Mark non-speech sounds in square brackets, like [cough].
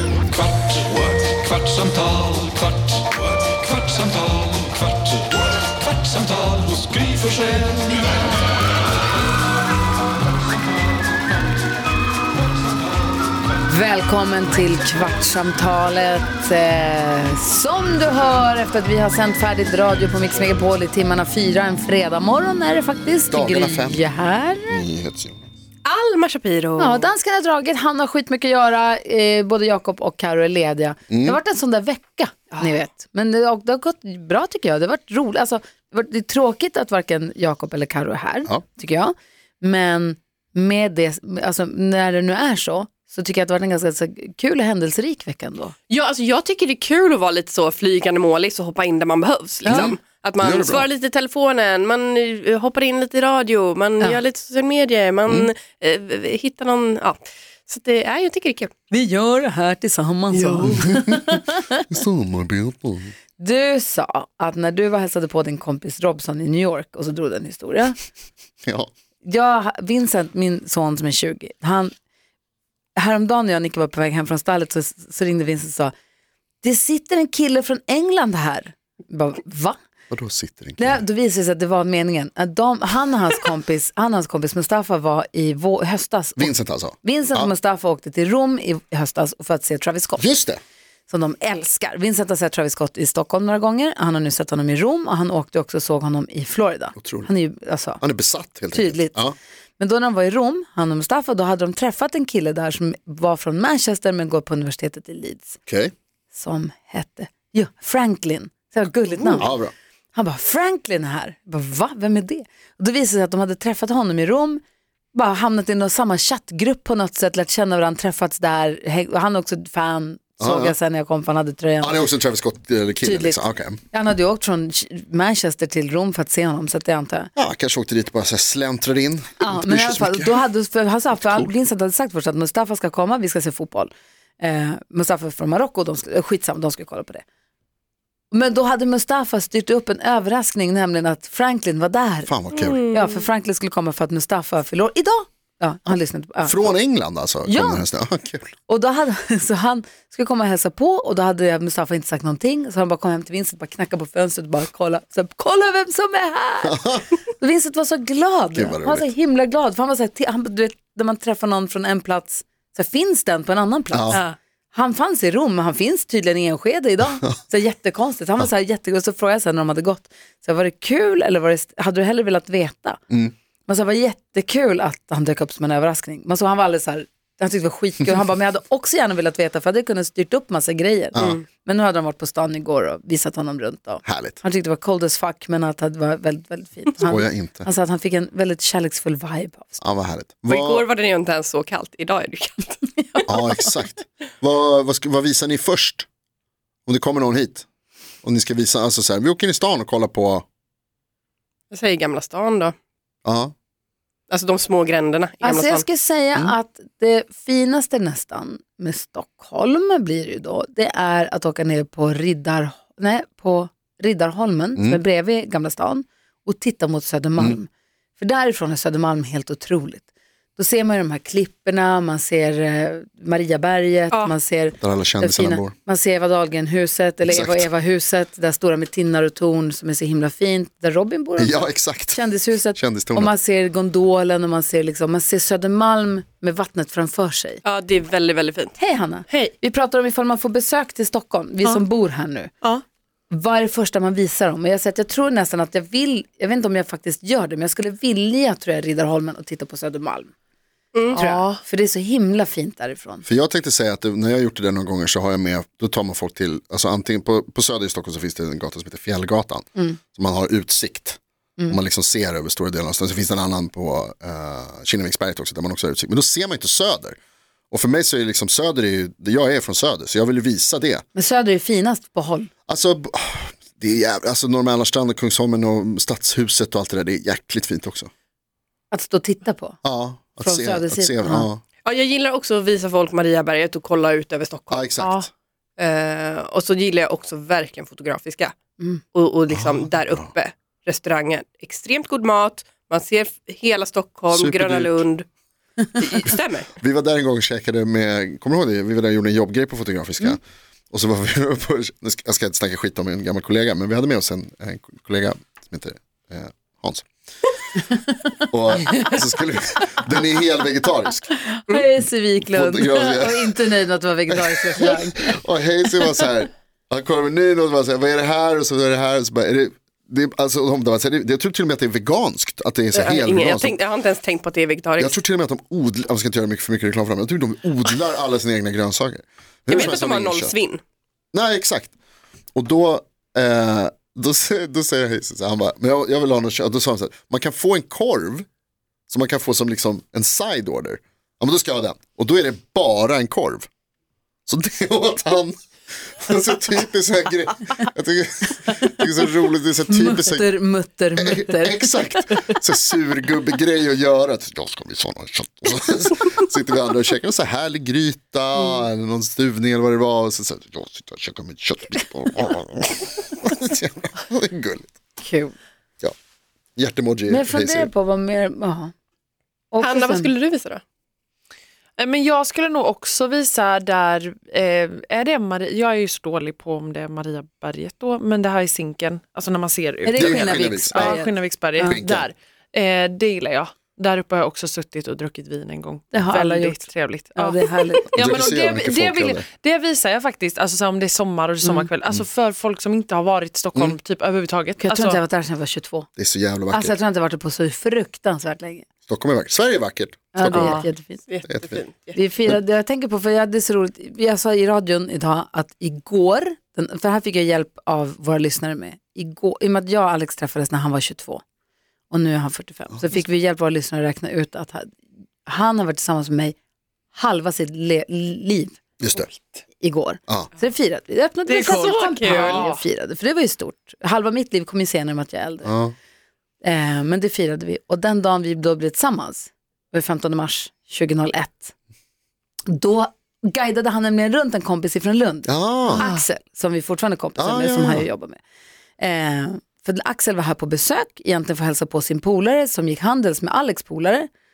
Kvart, what? kvartsamtal, kvart, what? kvartsamtal, kvart, what? kvartsamtal hos Gry Forssell med vänner. Välkommen till Kvartsamtalet. Eh, Som du hör efter att vi har sänt färdigt radio på Mix Megapol i timmarna fyra en fredag morgon är det faktiskt. Dagarna Gry fem. är här. Alma Shapiro. Ja, danskarna har dragit, han har skitmycket att göra, eh, både Jakob och Karo är lediga. Det har varit en sån där vecka, ni vet. Men det, och det har gått bra tycker jag, det har varit roligt. Alltså, det, har varit, det är tråkigt att varken Jakob eller Karo är här, Ja. tycker jag. Men med det, alltså, när det nu är så, så tycker jag att det har varit en ganska så, kul och händelserik vecka ändå. Ja, alltså jag tycker det är kul att vara lite så flygande målis och hoppa in där man behövs. Liksom. Att Det gör man det bra. svarar lite i telefonen, man eh, hoppar in lite i radio, man gör lite sociala medier, Mm. man eh, hittar någon, ja. Så det, ja, jag tycker det är kul. Vi gör det här tillsammans. Samarbete. Du sa att när du var och hälsade på din kompis Robson i New York och så drog du en historia. Ja. jag, Vincent, min son som är 20, han, häromdagen när jag och Nicky var på väg hem från stallet så, så ringde Vincent och sa, det sitter en kille från England här. Jag Bara, Va? Vadå sitter en Det, kille? då visade det sig att det var meningen. Att de, han, och hans kompis, [laughs] han och hans kompis Mustafa var i vå, höstas. Och Vincent alltså? Vincent och Ja. Mustafa åkte till Rom i höstas för att se Travis Scott Just det! som de älskar. Vincent har sett Travis Scott i Stockholm några gånger, han har nu sett honom i Rom och han åkte också och såg honom i Florida. Otroligt. Han är ju, alltså, Han är besatt helt Tydligt. enkelt. Ja. Men då när de var i Rom, han och Mustafa, då hade de träffat en kille där som var från Manchester men går på universitetet i Leeds Okej, som hette ja, Franklin. Så jävla gulligt namn. ja, bra. Han bara, Franklin är här. Jag bara, Va? Vem är det? Och då visade det sig att de hade träffat honom i Rom, bara hamnat i någon samma chattgrupp på något sätt, lärt känna varandra, träffats där. Häng- Han är också ett fan, såg ja. jag sen när jag kom för han hade tröjan. Han är också en Travis Scott-kille. Tydligt. Liksom. Okej. Han hade ju åkt från Manchester till Rom för att se honom, så att det antar jag. Ja, kanske åkte dit och bara så här släntrade in. Ja, Inte bryr men i sig alla så fall, mycket. då hade, för han sa, för han, Vincent hade sagt först att Mustafa ska komma, vi ska se fotboll. Eh, Mustafa är från Marocko, de skulle, skitsam, de skulle kolla på det. Men då hade Mustafa styrt upp en överraskning, nämligen att Franklin var där. Fan vad kul. Ja, för Franklin skulle komma för att Mustafa fyller år idag. Ja, han lyssnade på, ja. Från England alltså? kom Ja. den här snö- Ja, kul. Och då hade, [laughs] så han skulle komma och hälsa på och då hade Mustafa inte sagt någonting. Så han bara kom hem till Vincent, bara knackade på fönstret och bara kolla, så här, kolla vem som är här. [laughs] Och Vincent var så glad, Gud, vad han var så roligt. himla glad. För han var så här, till- han, du vet, när man träffar någon från en plats, så här, finns den på en annan plats. Ja. Han fanns i Rom, men han finns tydligen i Enskede idag. Så här, jättekonstigt. Han var så här jättegod, så frågade jag sen när de hade gått, så här, var det kul eller var det, hade du hellre velat veta? Man sa, det var jättekul att han dök upp som en överraskning. Man sa, han var alldeles så här, han tyckte det var skitkul. Han bara, men jag hade också gärna velat veta för jag hade kunnat styrt upp massa grejer. Men nu hade han varit på stan igår och visat honom runt. Och Härligt. han tyckte det var cold as fuck men att det var väldigt, väldigt fint. Han, Skoja inte. han sa att han fick en väldigt kärleksfull vibe av Ja, vad härligt. Och igår Vad, var det ju inte ens så kallt, idag är det ju kallt. ja, exakt. Vad, vad, ska- vad visar ni först? Om det kommer någon hit? Om ni ska visa, alltså så här, vi åker in i stan och kollar på, Jag säger Gamla stan då, ja, alltså de små gränderna i Gamla Alltså jag stan. skulle säga Mm. att det finaste nästan med Stockholm blir det ju då, det är att åka ner på, Riddar, nej, på Riddarholmen som är Mm. bredvid Gamla stan och titta mot Södermalm. För därifrån är Södermalm helt otroligt. Då ser man ju de här klipporna, man ser eh, Mariaberget, Ja. man ser där alla det kändisarna fina. bor. Man ser Eva Dahlgren-huset eller Eva och Exakt. Eva-huset, det där stora med tinnar och torn som är så himla fint, där Robin bor. också. Ja, exakt. Kändishuset. Kändistornet. Och man ser gondolen och man ser, liksom, man ser Södermalm med vattnet framför sig. Ja, det är väldigt, väldigt fint. Hej Hanna! Hej. Vi pratar om ifall man får besök till Stockholm, vi som bor här nu. Ja. Vad är det första man visar dem? Och Jag, säger att jag tror nästan att jag vill, jag vet inte om jag faktiskt gör det, men jag skulle vilja tror jag Riddarholmen och titta på Södermalm. Mm, Tror jag. För det är så himla fint därifrån. För jag tänkte säga att det, när jag har gjort det där några gånger så har jag med, då tar man folk till, alltså antingen på, på Söder i Stockholm så finns det en gata som heter Fjällgatan. Mm. Så man har utsikt. Och man liksom ser över stora delar av stan. Så finns det en annan på eh, Kinneviksberget också där man också har utsikt. Men då ser man inte Söder. Och för mig så är det liksom Söder, är ju, jag är från Söder så jag vill ju visa det. Men Söder är finast på håll. Alltså, b- det är jävla, alltså Norrmalmsstrand och Kungsholmen och Stadshuset och allt det där, det är jäkligt fint också. Att stå och titta på. Ja, att Från se, att södersidan, se ja. ja. Ja, jag gillar också att visa folk Mariaberget och kolla ut över Stockholm. ja, exakt. Eh, och så gillar jag också verkligen fotografiska. Mm. Och, och Ah, liksom där uppe, restauranger, extremt god mat, man ser f- hela Stockholm, Superdyrt. Gröna Lund. [laughs] Stämmer. Vi var där en gång och käkade med, kommer du ihåg det? Vi var där och gjorde en jobbgrej på Fotografiska. Mm. Och så var vi [laughs] uppe, och- nu ska- jag ska inte snacka skit om en gammal kollega, men vi hade med oss en, en kollega som heter eh, [laughs] Hans. och så skulle vi, den är helt vegetarisk. Hayesy Wiklund Fotograf, [laughs] ja. och inte nöjd med att det var vegetariskt restaurang. Och Hazy var så här, han kom med menyn och så var så här, vad är det här? Och så är det här, och så bara, är det, det, alltså, de, de, var så här, det- jag tror till och med att det är veganskt, att det är så här, Jag, helt ingen, Äh, jag, veganskt. tänkte, jag har inte ens tänkt på att det är Jag vegetariskt. tror till och med att de odlar, jag ska inte göra mycket för mycket reklam för dem, jag tror de odlar alla sina egna grönsaker. Hur Jag som vet att helst de har inget noll kött. svinn. Nej, exakt. Och då, eh, då, sä- då säger Hayes så här, han bara, men jag, jag vill ha något kött. Då sa han så här, man kan få en korv som man kan få som liksom en side order. Ja, men då ska jag ha den. Och då är det bara en korv. Så det åt han. Det är så typiskt så här grej. Jag tycker, det är så roligt, det är så typiskt. så här- Mutter, mutter, [laughs] mutter. Exakt, så surgubbe-grej att göra. Så, Då ska vi sådana kött. Och så- så sitter vi andra och käkar en så här härlig gryta Mm. eller någon stuvning eller vad det var. Och så, så här, jag sitter och käkar min köttbit. Så jävla Gulligt. Kul. Ja. Hjärtemoji. Men jag hej, funderar säger. på vad mer, ja. Och Hanna, vad sen- skulle du visa då? Eh, Men jag skulle nog också visa där, eh, är det Maria, jag är ju så dålig på om det är Maria berget då, men det här är Zinken, alltså när man ser ut. Är det Det är Kinnaviksberget? Ja, Kinnaviksberget, Ja. där. Eh, det gillar jag. Där uppe har jag också suttit och druckit vin en gång. Det har alla Väldigt gjort. trevligt. Ja, det är härligt. Ja, Du men och ser hur det, mycket det, folk vill, gör det visar jag faktiskt, alltså, så här, om det är sommar Mm. och det är sommarkväll, alltså för folk som inte har varit i Stockholm Mm. typ överhuvudtaget. Jag tror inte jag Alltså, har varit där sedan jag var 22. Det är så jävla vackert. Alltså jag tror inte jag har varit på så fruktansvärt länge. Stockholm är vackert. Sverige är vackert. Ja, det är Ja. jätte- jättefint. Jättefint. Vi firade, jag tänker på, för jag hade så roligt, jag sa i radion idag att igår, den, för här fick jag hjälp av våra lyssnare med, igår, i och med att jag och Alex träffades när han var 22 och nu är han 45, så fick vi hjälp av våra lyssnare att räkna ut att han, han har varit tillsammans med mig halva sitt le, liv Just det. igår. Ja. Så det firade vi, det öppnade Det vi är en flaska coolt. champagne Kul. och firade, för det var ju stort. Halva mitt liv kom ju senare med att jag är äldre. Ja. Eh, men det firade vi. Och den dagen vi då blev tillsammans, det var 15 mars 2001, då guidade han nämligen runt en kompis ifrån Lund, Ja. Axel, som vi fortfarande är kompisar Ah, med, ja, som han ja. ju jobbar med. Eh, för Axel var här på besök, egentligen för att hälsa på sin polare som gick handels med Alex polare.